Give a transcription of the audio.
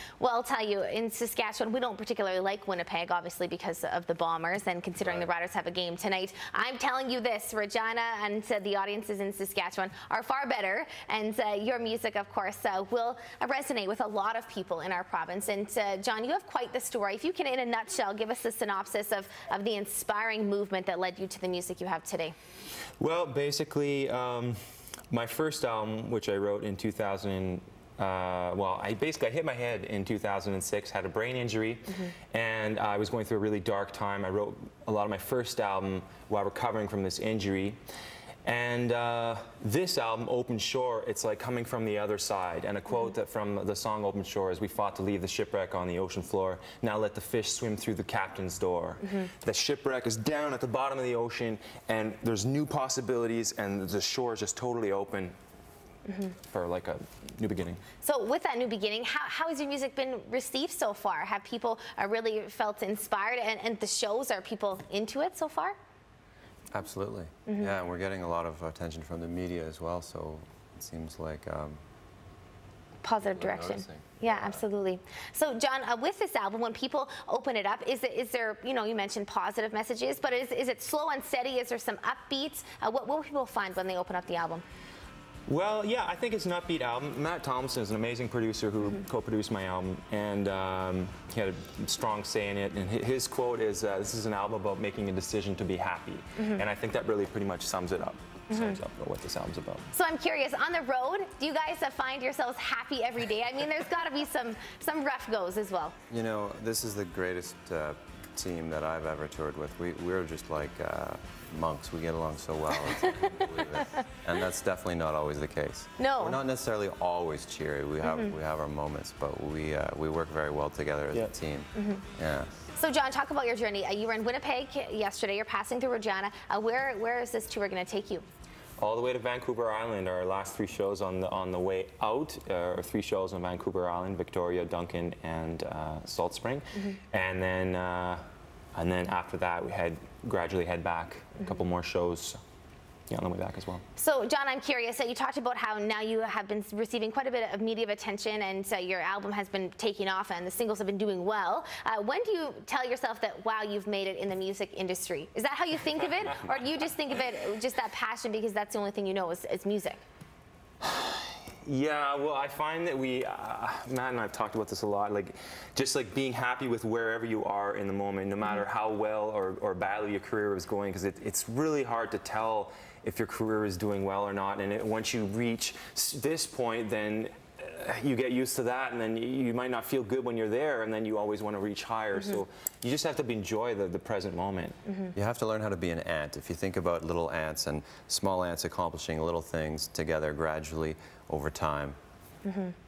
Well, I'll tell you, in Saskatchewan, we don't particularly like Winnipeg, obviously, because of the Bombers and considering right. the Riders have a game tonight. I'm telling you this, Regina and uh, the audiences in Saskatchewan are far better, and uh, your music, of course, uh, will resonate with a lot of people in our province. And uh, Jon, you have quite the story. If you can, in a nutshell, give us the synopsis of, of the inspiring movement that led you to the music you have today. Well, basically, um, my first album, which I wrote in 2000, uh, well, I basically I hit my head in 2006, had a brain injury, mm -hmm. and I was going through a really dark time. I wrote a lot of my first album while recovering from this injury. And uh, this album, Open Shore, it's like coming from the other side. And a quote mm -hmm. that from the song Open Shore is, we fought to leave the shipwreck on the ocean floor. Now let the fish swim through the captain's door. Mm -hmm. The shipwreck is down at the bottom of the ocean, and there's new possibilities, and the shore is just totally open. Mm -hmm. for like a new beginning. So with that new beginning, how, how has your music been received so far? Have people uh, really felt inspired and, and the shows, are people into it so far? Absolutely. Mm -hmm. Yeah, and we're getting a lot of attention from the media as well, so it seems like um, positive direction. Yeah, yeah, absolutely. So, Jon, uh, with this album, when people open it up, is, it, is there, you know, you mentioned positive messages, but is, is it slow and steady? Is there some upbeats? Uh, what, what will people find when they open up the album? Well, yeah, I think it's an upbeat album. Matt Thompson is an amazing producer who mm -hmm. co-produced my album, and um, he had a strong say in it. And his quote is, uh, "This is an album about making a decision to be happy," mm -hmm. and I think that really pretty much sums it up. Mm -hmm. Sums up what this album's about. So I'm curious, on the road, do you guys uh, find yourselves happy every day? I mean, there's got to be some some rough goes as well. You know, this is the greatest uh, team that I've ever toured with. We we're just like uh, monks. We get along so well. and that's definitely not always the case. No. We're not necessarily always cheery. We have mm -hmm. we have our moments, but we uh, we work very well together as a team. Mm -hmm. Yeah. So Jon, talk about your journey. Uh, you were in Winnipeg yesterday. You're passing through Regina. Uh, where where is this tour going to take you? All the way to Vancouver Island. Our last three shows on the on the way out uh, three shows on Vancouver Island: Victoria, Duncan, and uh, Salt Spring. Mm -hmm. And then uh, and then after that, we had gradually head back, mm -hmm. a couple more shows yeah, on the way back as well. So, Jon, I'm curious. Uh, you talked about how now you have been receiving quite a bit of media attention, and uh, your album has been taking off, and the singles have been doing well. Uh, when do you tell yourself that, wow, you've made it in the music industry? Is that how you think of it, or do you just think of it just that passion because that's the only thing you know is, is music? Yeah, well, I find that we, uh, Matt and I have talked about this a lot, like just like being happy with wherever you are in the moment, no matter how well or, or badly your career is going, because it, it's really hard to tell if your career is doing well or not. And it, once you reach this point, then you get used to that and then you might not feel good when you're there and then you always want to reach higher. Mm -hmm. So you just have to enjoy the, the present moment. Mm -hmm. You have to learn how to be an ant. If you think about little ants and small ants accomplishing little things together gradually over time. Mm -hmm